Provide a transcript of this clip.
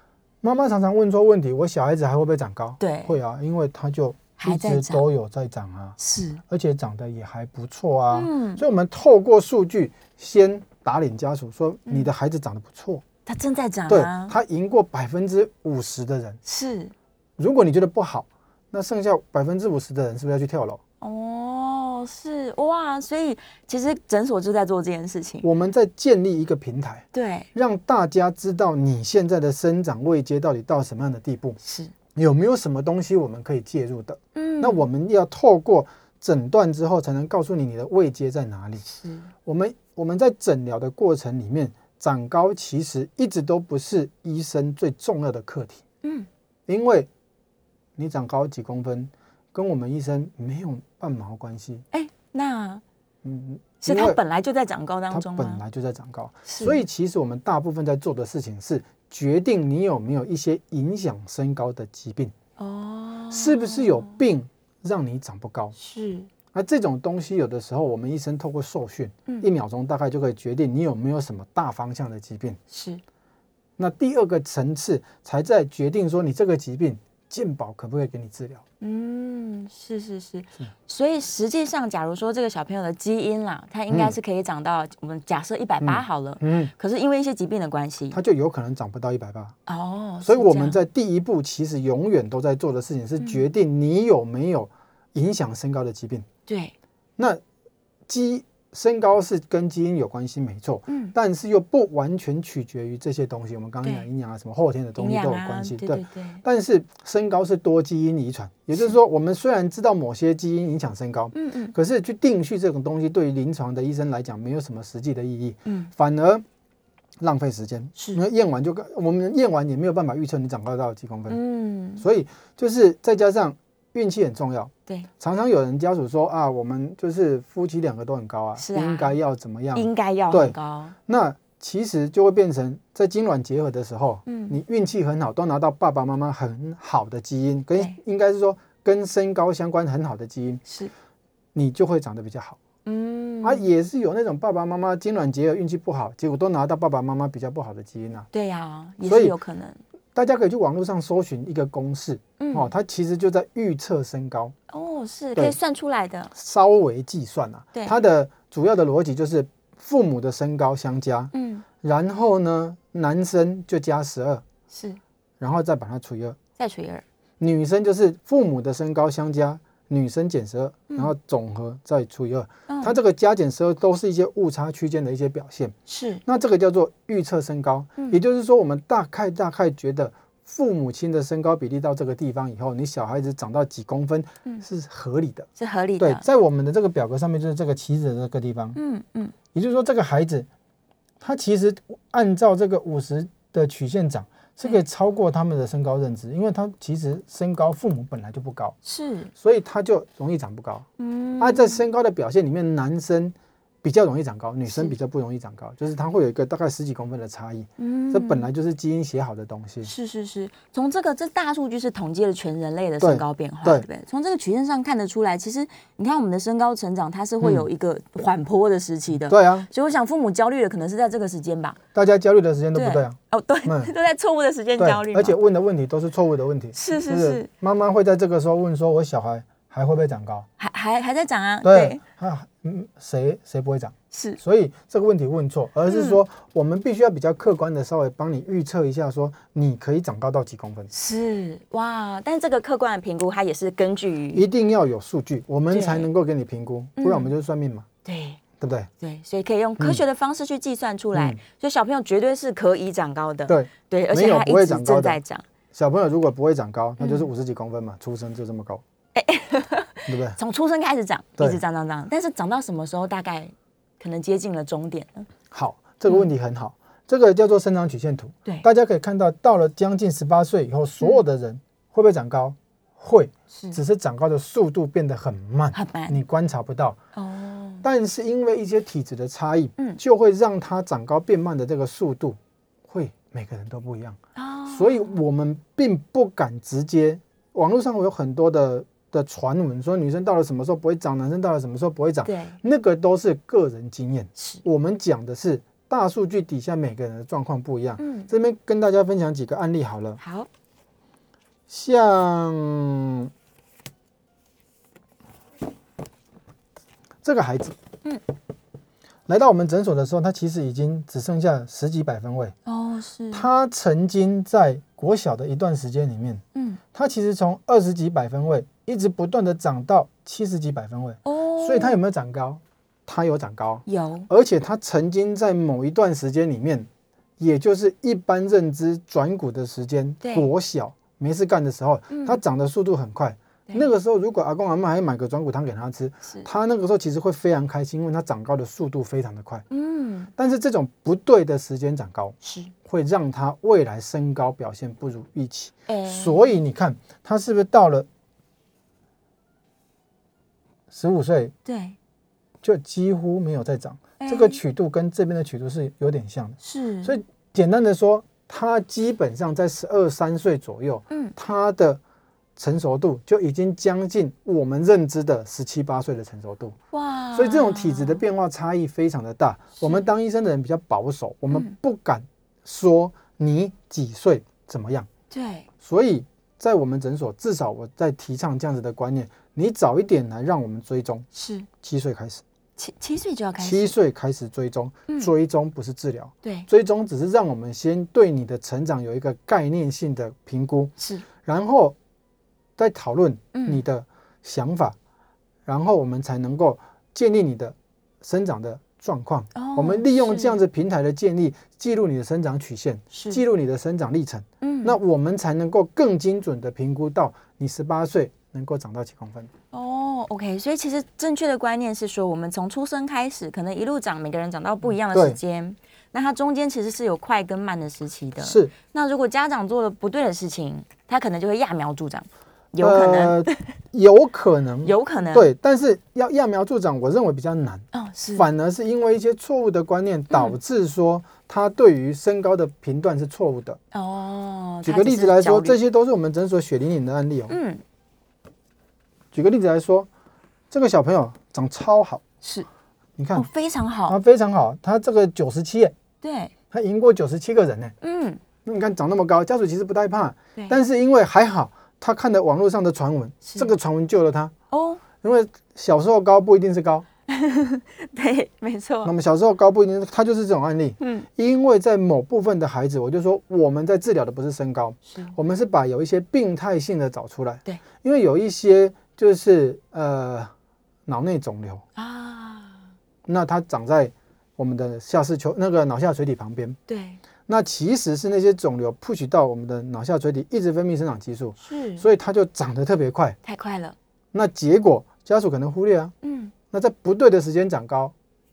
妈妈常常问说问题，我小孩子还会不会长高？对会啊，因为他就还一在直长都有在长啊，是，而且长得也还不错啊。嗯所以我们透过数据先打脸家属，说你的孩子长得不错，它正在长对啊，他赢过百分之五十的人。是，如果你觉得不好，那剩下百分之五十的人是不是要去跳楼？哦，是哇，所以其实诊所就在做这件事情，我们在建立一个平台，对，让大家知道你现在的生长位阶到底到什么样的地步，是，有没有什么东西我们可以介入的？嗯，那我们要透过诊断之后，才能告诉你你的位阶在哪里。是。我们我们在诊疗的过程里面，长高其实一直都不是医生最重要的课题。嗯，因为你长高几公分，跟我们医生没有半毛关系。哎，那嗯，是因他为本来就在长高当它中本吗？来就在长高，是所以其实我们大部分在做的事情是决定你有没有一些影响身高的疾病，哦，是不是有病让你长不高。是那这种东西有的时候，我们医生透过受训，嗯一秒钟大概就可以决定你有没有什么大方向的疾病。是那第二个层次才在决定说你这个疾病健保可不可以给你治疗。嗯，是是是，所以实际上，假如说这个小朋友的基因啦，他应该嗯是可以长到我们假设一百八好了，嗯，可是因为一些疾病的关系，它就有可能长不到一百八。哦，所以是这我们样在第一步其实永远都在做的事情嗯是决定你有没有影响身高的疾病。对那基身高是跟基因有关系，没错，嗯但是又不完全取决于这些东西。我们刚刚对讲营养啊，什么后天的营东西都养有啊关，系，对对对，但是身高是多基因遗传，也就是说，我们虽然知道某些基因影响身高，嗯嗯可是去定序这种东西，对于临床的医生来讲，没有什么实际的意义，嗯，反而浪费时间。是因为验完就我们验完也没有办法预测你长高到几公分，嗯所以就是再加上运气很重要。对，常常有人家属说啊，我们就是夫妻两个都很高啊，是啊应该要怎么样？应该要对很高，那其实就会变成在精卵结合的时候，嗯你运气很好，都拿到爸爸妈妈很好的基因，跟对应该是说跟身高相关很好的基因，是你就会长得比较好。嗯啊，也是有那种爸爸妈妈精卵结合运气不好，结果都拿到爸爸妈妈比较不好的基因啊。对呀，也所是以有可能，大家可以去网络上搜寻一个公式，嗯哦，它其实就在预测身高，哦，是对可以算出来的，稍微计算啊对。它的主要的逻辑就是父母的身高相加，嗯，然后呢，男生就加十二，是然后再把它除以二，再除以二，女生就是父母的身高相加，女生减十二，然后总和再除以二。嗯它这个加减十二都是一些误差区间的一些表现。是那这个叫做预测身高，嗯也就是说，我们大概大概觉得父母亲的身高比例到这个地方以后，你小孩子长到几公分是合理的。嗯是合理对，的。在我们的这个表格上面就是这个旗子的这个地方，嗯嗯，也就是说，这个孩子他其实按照这个五十的曲线长。嗯是可以超过他们的身高认知，因为他其实身高父母本来就不高，是所以他就容易长不高。嗯啊，在身高的表现里面，男生比较容易长高，女是生比较不容易长高，就是它会有一个大概十几公分的差异。嗯这本来就是基因写好的东西。是是是，从这个这大数据是统计了全人类的身对高变化，对不对？从这个曲线上看得出来，其实你看我们的身高成长，它是会有一个缓坡的时期的。嗯对啊，所以我想父母焦虑的可能是在这个时间吧，大家焦虑的时间都不对啊。哦对，嗯 都在错误的时间对焦虑，嘛，而且问的问题都是错误的问题。是是，就是妈妈会在这个时候问说：“我小孩还会不会长高还还还在涨啊，？”对，啊，嗯，谁谁不会长？是所以这个问题问错，而是嗯说我们必须要比较客观的稍微帮你预测一下，说你可以长高到几公分。是哇，但这个客观的评估它也是根据于一定要有数据，我们对嗯才能够给你评估，不然我们就是算命嘛，对。对不对？对，所以可以用科学的方式去计算出来，嗯所以小朋友绝对是可以长高的。对，对，而没且有他不会一直长高正的在长。小朋友如果不会长嗯高，那就是五十几公分嘛，出生就这么高，哎 对不对？从出生开始长，一对直长长长，但是长到什么时候大概可能接近了终点呢？好，这个问题很好，这个叫做生长曲线图。对大家可以看到，到了将近十八岁以后，所有的人嗯会不会长高？会，是只是长高的速度变得很慢，嗯很慢你观察不到。哦，但是因为一些体质的差异，嗯就会让它长高变慢的这个速度会每个人都不一样。哦，所以我们并不敢直接。网络上有很多的的传闻说，女生到了什么时候不会长，男生到了什么时候不会长，对，那个都是个人经验。是，我们讲的是大数据底下每个人的状况不一样。嗯，这边跟大家分享几个案例好了，好，像这个孩子，嗯，来到我们诊所的时候，他其实已经只剩下十几百分位。哦，是，他曾经在国小的一段时间里面，嗯，他其实从二十几百分位一直不断的涨到七十几百分位，哦，所以他有没有长高？他有长高，有而且他曾经在某一段时间里面，也就是一般认知转股的时间对，嗯国小没事干的时候，他长的速度很快。对那个时候，如果阿公阿妈还买个转骨汤给他吃，是，他那个时候其实会非常开心，因为他长高的速度非常的快。嗯，但是这种不对的时间长高，是，会让他未来身高表现不如预期。哎所以你看，他是不是到了十五岁对，就几乎没有再长？哎这个曲度跟这边的曲度是有点像的。是，所以以简单的说，他基本上在十二三岁左右，嗯，他的成熟度就已经将近我们认知的十七八岁的成熟度。哇，所以这种体啊质的变化差异非常的大。我们当医生的人比较保守，我嗯们不敢说你几岁怎么样。对，所以在我们诊所，至少我在提倡这样子的观念：你早一点来让我们追踪，是七岁开始，七七岁就要开始，七岁开始追踪嗯，追踪不是治疗。对，追踪只是让我们先对你的成长有一个概念性的评估，是，然后再讨论嗯你的想法，然后我们才能够建立你的生长的状况。哦我们利用是这样子平台的建立，记录你的生长曲线，是记录你的生长历程，嗯那我们才能够更精准的评估到你十八岁能够长到几公分。哦，OK，所以其实正确的观念是说，我们从出生开始，可能一路长，每个人长到不一样的时嗯对间，那它中间其实是有快跟慢的时期的。。是，那如果家长做了不对的事情，他可能就会揠苗助长，有可能，呃， 有可能，有可能，，对，但是要揠苗助长，我认为比较难。哦，是，反而是因为一些错误的观念，嗯导致说他对于身高的评断是错误的。哦，举他个只例是子来焦说，虑这，些都是我们诊所血淋淋的案例哦。嗯，举个例子来说，这个小朋友长超好，是，你哦，看非常好，他非常好，他这个九十七，对，他赢过九十七个人呢。嗯，那你看长那么高，家属其实不太怕对，但是因为还好，他看的网络上的传闻，是这个传闻救了他，哦，因为小时候高不一定是高，对，没错那，么小时候高不一定，他就是这种案例。哦嗯，因为在某部分的孩子，我就说我们在治疗的不是身高，是我们是把有一些病态性的找出来。对，因为有一些就是呃脑内肿瘤，啊，那它长在我们的下视丘那个脑下垂体旁边，对，那其实是那些肿瘤 push 到我们的脑下垂体，一直分泌生长激素，是，所以它就长得特别快。太快了，那结果家属可能忽略啊，嗯，那在不对的时间长高，